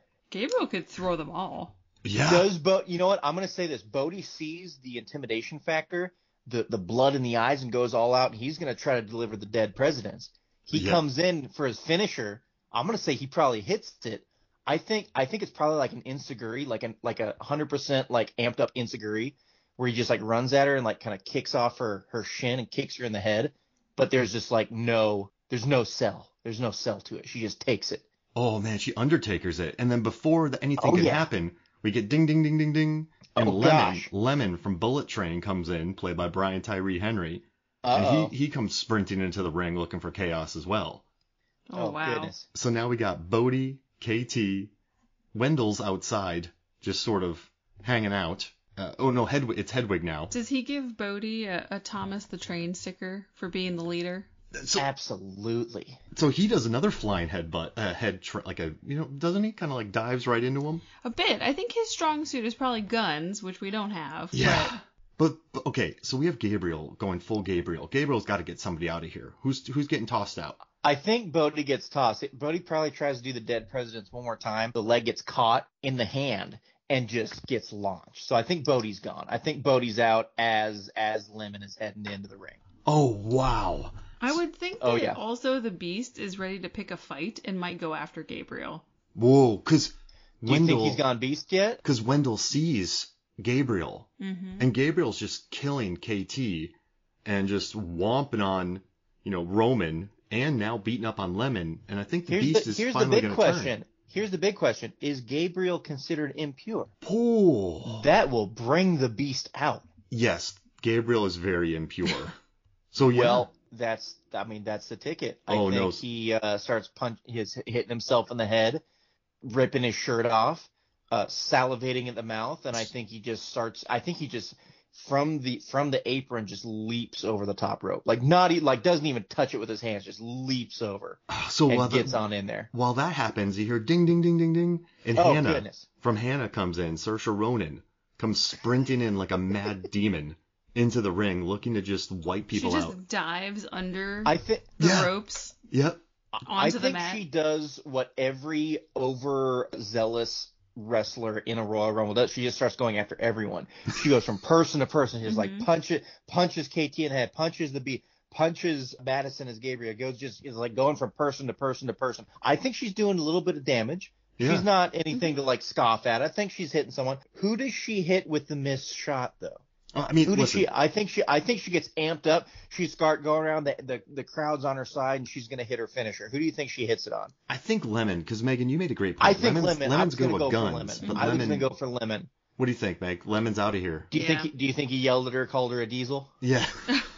Gabriel could throw them all. Yeah. Does Bo? You know what? I'm gonna say this. Bodhi sees the intimidation factor, the the blood in the eyes, and goes all out. And he's gonna try to deliver the dead presidents. He Yeah. comes in for his finisher. I'm gonna say he probably hits it. I think I think it's probably like an insiguri, like an like a hundred percent like amped up insiguri, where he just like runs at her and like kind of kicks off her her shin and kicks her in the head. But there's just like no there's no cell there's no cell to it. She just takes it. oh man, she undertakers it. And then before the, anything Oh, can yeah. happen, we get ding ding ding ding ding. And Oh, Lemon gosh. Lemon from Bullet Train comes in, played by Brian Tyree Henry. Uh-oh. And he, he comes sprinting into the ring looking for chaos as well. Oh, wow. goodness. So now we got Bodie, KT, Wendell's outside, just sort of hanging out. Uh, oh no, Hedwig, it's Hedwig now. Does he give Bodhi a, a Thomas the Train sticker for being the leader? So, Absolutely. so he does another flying headbutt, uh, head tr like a you know, doesn't he? Kind of like dives right into him. A bit. I think his strong suit is probably guns, which we don't have. Yeah. But, but okay, so we have Gabriel going full Gabriel. Gabriel's got to get somebody out of here. Who's who's getting tossed out? I think Bodhi gets tossed. It- Bodhi probably tries to do the dead presidents one more time. The leg gets caught in the hand and just gets launched. So I think Bodhi's gone. I think Bodhi's out as as Lemon is heading into the ring. Oh wow. I would think that Oh, yeah. also the Beast is ready to pick a fight and might go after Gabriel. Whoa, because Do you think Wendell he's gone beast yet? because Wendell sees Gabriel, Mm-hmm. and Gabriel's just killing KT and just womping on, you know, Roman, and now beating up on Lemon. And I think the Here's Beast the, is here's the finally big going to turn. question. Here's the big question. Is Gabriel considered impure? Pool. That will bring the beast out. Yes, Gabriel is very impure. so yeah. Well, that's I mean that's the ticket. I Oh, think no. he uh, starts punch his hitting himself in the head, ripping his shirt off, uh, salivating at the mouth, and I think he just starts. I think he just from the from the apron just leaps over the top rope, like not e- like doesn't even touch it with his hands, just leaps over so and while, the- gets on in there. while that happens, you hear ding, ding, ding, ding, ding, and Oh, Hannah goodness. from Hannah comes in. Saoirse Ronan comes sprinting in like a mad demon into the ring, looking to just wipe people she just out. dives under I think the Yeah. ropes. Yep. I Onto the think mat. she does what every overzealous wrestler in a Royal Rumble does. She just starts going after everyone. She goes from person to person. She's Mm-hmm. like punches punches KT in the head, punches the beat, punches Madison as Gabriel goes. Just is like going from person to person to person. I think she's doing a little bit of damage. Yeah. She's not anything Mm-hmm. to like scoff at. I think she's hitting someone. Who does she hit with the missed shot though? Oh, I mean, Who does listen, she? I think she. I think she gets amped up. She start going around. The, the the crowd's on her side, and she's gonna hit her finisher. Who do you think she hits it on? I think Lemon, because Megan, you made a great point. I think Lemon's, Lemon. I Lemon's was gonna good go with guns, for but Lemon. I was Lemon. gonna go for Lemon. What do you think, Meg? Lemon's out of here. Do you Yeah. think? He, do you think he yelled at her, called her a diesel? Yeah.